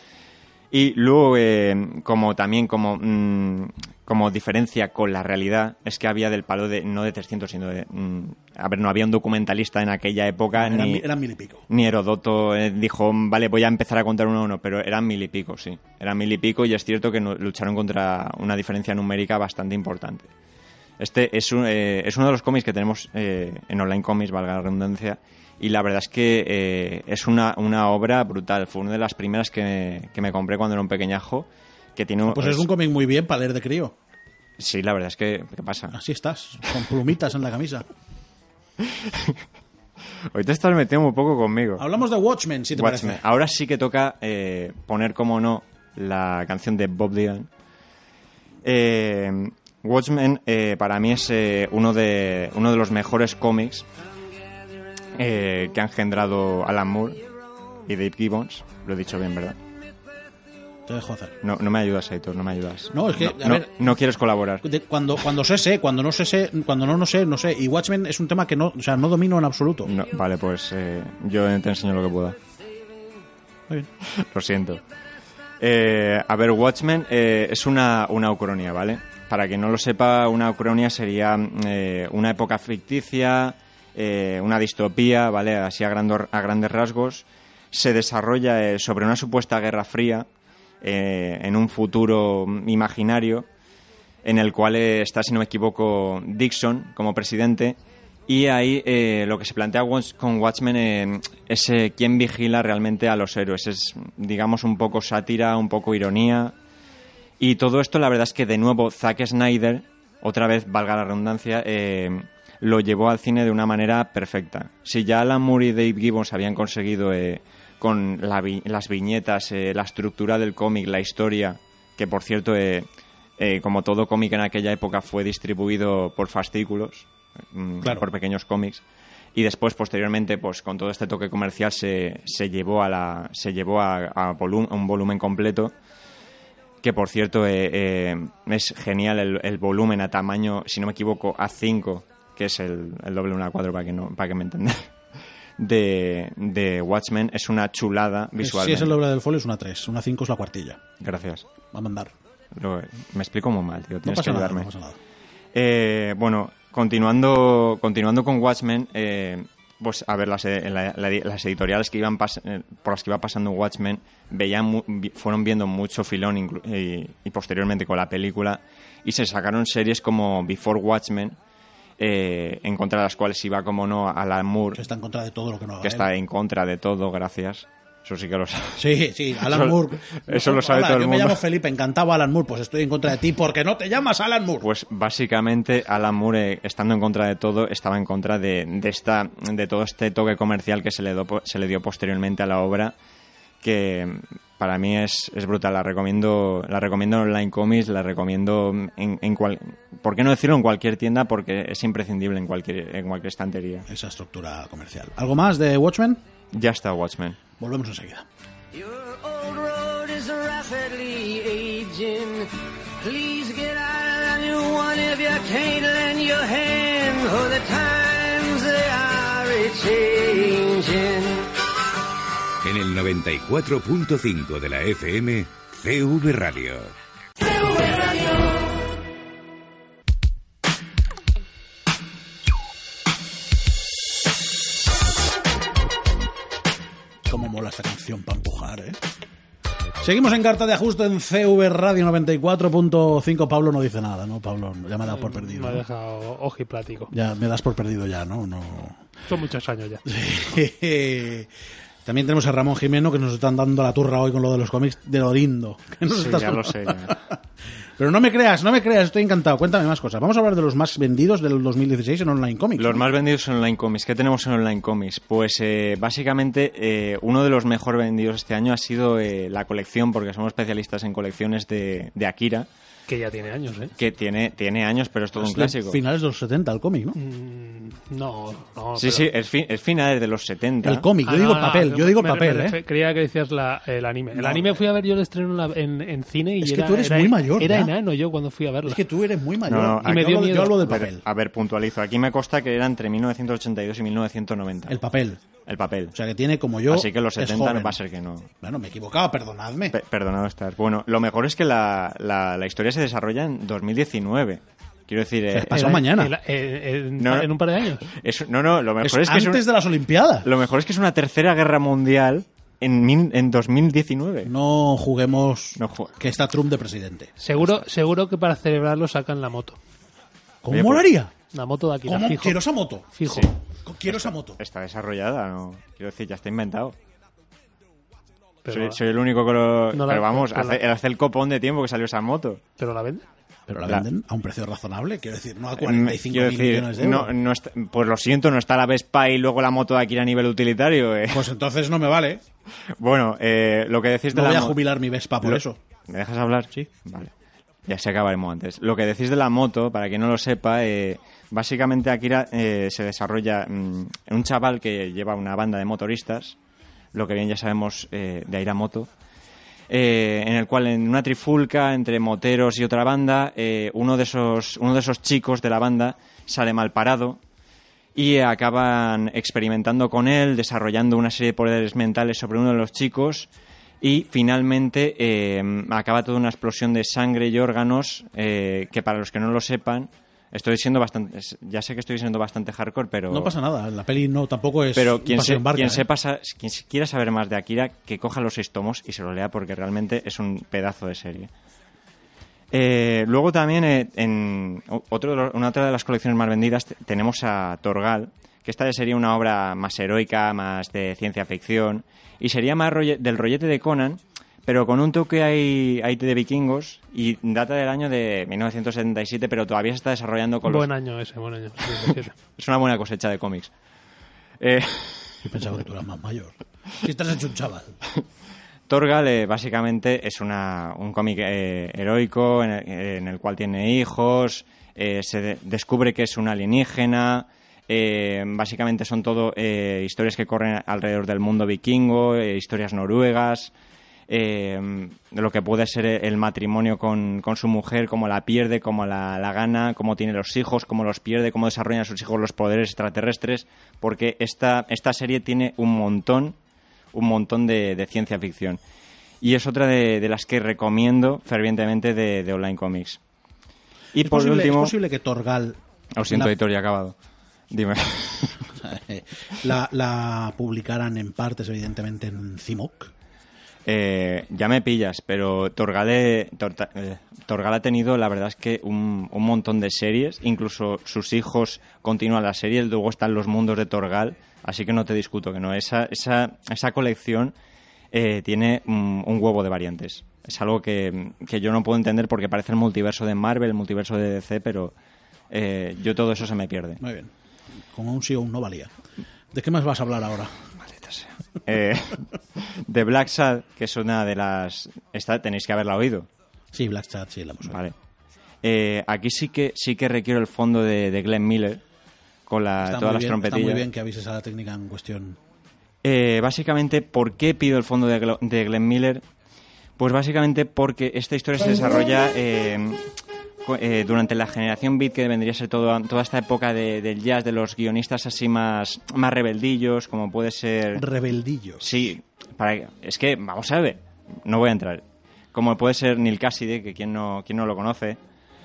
Y luego, eh, como también como, mm, como diferencia con la realidad, es que había del palo de, no de 300, sino de... mm, a ver, no había un documentalista en aquella época. Eran, ni, mi- eran mil y pico. ni Herodoto eh, dijo, vale, voy a empezar a contar uno a uno, pero eran mil y pico, sí. Eran mil y pico y es cierto que no- lucharon contra una diferencia numérica bastante importante. Este es, un- eh, es uno de los cómics que tenemos eh, en Online Comics, valga la redundancia, y la verdad es que eh, es una, una obra brutal. Fue una de las primeras que, que me compré cuando era un pequeñajo, que tiene un... Pues es un cómic muy bien para leer de crío. Sí, la verdad es que... ¿Qué pasa? Así estás, con plumitas en la camisa. Hoy te estás metiendo un poco conmigo. Hablamos de Watchmen, si te Watchmen. parece. Ahora sí que toca eh, poner, como no, la canción de Bob Dylan. Eh, Watchmen eh, para mí es eh, uno, de, uno de los mejores cómics eh, que ha engendrado Alan Moore y Dave Gibbons. Lo he dicho bien, ¿verdad? Te dejo hacer. No, no me ayudas, Aitor, no me ayudas. No, es que, a ver- no quieres colaborar. De- cuando, cuando sé, sé, cuando no sé, sé, cuando no, no sé, no sé. Y Watchmen es un tema que no, o sea, no domino en absoluto. No, vale, pues eh, yo te enseño lo que pueda. Muy bien. Lo siento. Eh, a ver, Watchmen eh, es una, una ucronia, ¿vale? Para quien no lo sepa, una ucronia sería mm, eh, una época ficticia eh, una distopía, ¿vale? Así a, grando- a grandes rasgos. Se desarrolla eh, sobre una supuesta guerra fría eh, en un futuro imaginario en el cual eh, está, si no me equivoco, Dixon como presidente. Y ahí eh, lo que se plantea Watch- con Watchmen eh, es eh, quién vigila realmente a los héroes. Es, digamos, un poco sátira, un poco ironía. Y todo esto, la verdad es que de nuevo Zack Snyder, otra vez, valga la redundancia, eh, lo llevó al cine de una manera perfecta. Si ya Alan Moore y Dave Gibbons habían conseguido eh, con la vi- las viñetas, eh, la estructura del cómic, la historia, que por cierto, eh, eh, como todo cómic en aquella época fue distribuido por fascículos, mm, Claro. por pequeños cómics, y después posteriormente pues con todo este toque comercial se, se llevó a la se llevó a, a volum- a un volumen completo que por cierto eh, eh, es genial el, el volumen a tamaño, si no me equivoco, A5, que es el, el doble 1 a 4 para que, no, para que me entendáis, de, de Watchmen. Es una chulada Si visualmente. es el doble del folio es una 3, una 5 es la cuartilla. Gracias. Va a mandar. Lo- me explico muy mal, tío. No Tienes pasa que nada, ayudarme. no pasa nada. Eh, bueno, continuando, continuando con Watchmen, eh, pues a ver, las, eh, la- la- las editoriales que iban pas- eh, por las que iba pasando Watchmen veían mu- vi- fueron viendo mucho filón inclu- y, y posteriormente con la película y se sacaron series como Before Watchmen, eh, en contra de las cuales iba, como no, Alan Que Moore, está en contra de todo lo que no haga. que él. está en contra de todo, gracias. Eso sí que lo sabes. Sí, sí, Alan Eso- Moore. eso lo sabe Hola, todo el yo me mundo. llamo Felipe, encantado Alan Moore, pues estoy en contra de ti porque no te llamas Alan Moore. Pues básicamente Alan Moore, eh, estando en contra de todo, estaba en contra de, de esta, de todo este toque comercial que se le, do- se le dio posteriormente a la obra, que mm, para mí es, es brutal. La recomiendo, la recomiendo en online comics, la recomiendo en, en cual, ¿por qué no decirlo? En cualquier tienda, porque es imprescindible en cualquier, en cualquier estantería. Esa estructura comercial. ¿Algo más de Watchmen? Ya está Watchmen. Volvemos enseguida. Your old road is rapidly aging. Please get out of your one if you can't lend your hand. For the times they are a-changing. En el 94.5 de la FM, CV Radio. Cómo mola esta canción para empujar, ¿eh? Seguimos en carta de ajuste en CV Radio 94.5. Pablo no dice nada, ¿no? Pablo, ya me das por perdido. Me ha ¿no? dejado ojiplático. Ya me das por perdido ya, ¿no? No. Son muchos años ya. También tenemos a Ramón Jimeno que nos están dando la turra hoy con lo de los cómics de lo lindo. Que nos Sí, estás ya lo sé. turrando. ya. Pero no me creas, no me creas, estoy encantado. Cuéntame más cosas. Vamos a hablar de los más vendidos del 2016 en Online Comics. Los más vendidos en Online Comics. ¿Qué tenemos en Online Comics? Pues eh, básicamente eh, uno de los mejor vendidos este año ha sido eh, la colección, porque somos especialistas en colecciones de, de Akira, Que ya tiene años, ¿eh? que tiene, tiene años, pero es todo un Es de clásico. Finales de los 70, el cómic, ¿no? Mm, No, no. Sí, pero- sí, es, fin, es finales de los 70. El cómic, yo Ah, digo no, no, papel, yo me- digo me- papel, me ¿eh? refe- Creía que decías la- el anime. El No, anime no. fui a ver yo el estreno en, la- en- en cine y Es que era, tú eres era- muy mayor, Era ya. enano yo cuando fui a verla. Es que tú eres muy mayor. No, no, Y aquí- Me yo, dio hablo, de- yo miedo. hablo del Pero, papel. A ver, puntualizo. Aquí me consta que era entre 1982 y 1990. El papel. El papel. O sea, que tiene como yo. Así que los es 70 no joven. va a ser que no. Bueno, me he equivocado, perdonadme. Pe- Perdonado estás. Bueno, lo mejor es que la, la- la historia se desarrolla en 2019. Quiero decir, eh, pasó pasado mañana. era- eh, en, No, no. en un par de años. es- no, no, lo Es mejor es, que antes es un- de las Olimpiadas. Lo mejor es que es una tercera guerra mundial en, mil- en 2019. No juguemos No juega. que está Trump de presidente. Seguro, seguro que para celebrarlo sacan la moto. ¿Cómo Oye, pues, molaría? La moto de aquí. ¿Cómo? fijo. Quiero esa moto. Fijo. Sí. Quiero esa moto. Está desarrollada, ¿no? Quiero decir, ya está inventado. Pero, soy, la- soy el único que lo... No la- pero vamos, pero la- hace, hace el copón de tiempo que salió esa moto. pero la vende. Pero la La- venden a un precio razonable, quiero decir, no a Mm, 45 Quiero mil decir, millones de euros. no, no está- pues lo siento, no está la Vespa y luego la moto de aquí a nivel utilitario. eh. Pues entonces no me vale. Bueno, eh, lo que decís de No la voy a mo- jubilar mi Vespa por Lo- eso. ¿Me dejas hablar? Sí. Vale. Ya se acabaremos antes. Lo que decís de la moto, para quien no lo sepa, eh, básicamente Akira eh, se desarrolla mm, en un chaval que lleva una banda de motoristas, lo que bien ya sabemos eh, de Aira Moto, eh, en el cual en una trifulca entre moteros y otra banda, eh, uno, de esos, uno de esos chicos de la banda sale mal parado y acaban experimentando con él, desarrollando una serie de poderes mentales sobre uno de los chicos y finalmente eh, acaba toda una explosión de sangre y órganos eh, que para los que no lo sepan Estoy siendo bastante. es- Ya sé que estoy siendo bastante hardcore, pero. No pasa nada, la peli no tampoco es Pero un quien, paseo se, en barca, quien ¿eh? sepa sa- quien se quiera saber más de Akira, que coja los seis tomos y se lo lea porque realmente es un pedazo de serie. Eh, luego también, eh, en o- otro, de lo- una otra de las colecciones más vendidas, te- tenemos a Torgal, que esta sería una obra más heroica, más de ciencia ficción, y sería más rolle- del rollete de Conan, pero con un toque ahí, ahí de vikingos, y data del año de 1977, pero todavía se está desarrollando con los- Buen año ese, buen año. 77. Es una buena cosecha de cómics. Eh, Yo pensaba que tú eras más mayor. Si estás hecho un chaval. Torgal eh, básicamente es una, un cómic eh, heroico en el, en el cual tiene hijos, eh, se de- descubre que es un alienígena, eh, básicamente son todo eh, historias que corren alrededor del mundo vikingo, eh, historias noruegas, eh, lo que puede ser el matrimonio con, con su mujer, cómo la pierde, cómo la, la gana, cómo tiene los hijos, cómo los pierde, cómo desarrollan sus hijos los poderes extraterrestres, porque esta, esta serie tiene un montón, un montón de, de ciencia ficción. Y es otra de, de las que recomiendo fervientemente de, de Online Comics. Y ¿Es por posible, último... ¿Es posible que Torgal... Os siento, la- editor, ya he acabado. Dime. eh, La, la publicaran en partes, evidentemente, en Cimoc. Eh, ya me pillas, pero Torgale, Torta- eh, Torgal ha tenido, la verdad es que, un, un montón de series. Incluso sus hijos continúan la serie. Luego están los mundos de Torgal. Así que no te discuto que no. Esa, esa, esa colección eh, tiene mm, un huevo de variantes. Es algo que, que yo no puedo entender porque parece el multiverso de Marvel, el multiverso de DC, pero eh, yo todo eso se me pierde. Muy bien. Con un sí o un no valía. ¿De qué más vas a hablar ahora? Eh, de Black Sad, que es una de las... Esta tenéis que haberla oído. Sí, Black Chat, sí, la hemos oído. Vale. Eh, aquí sí que sí que requiero el fondo de, de Glenn Miller con la- Está muy todas las bien, Está trompetillas. muy bien que avises a la técnica en cuestión. Eh, básicamente, ¿por qué pido el fondo de, Glo- de Glenn Miller? Pues básicamente porque esta historia se desarrolla eh, co- eh, durante la generación beat que vendría a ser todo- toda esta época de- del jazz, de los guionistas así más, más rebeldillos, como puede ser... Rebeldillo. Sí, para, es que, vamos a ver, no voy a entrar. Como puede ser Neil Cassidy, que quien no, quien no lo conoce.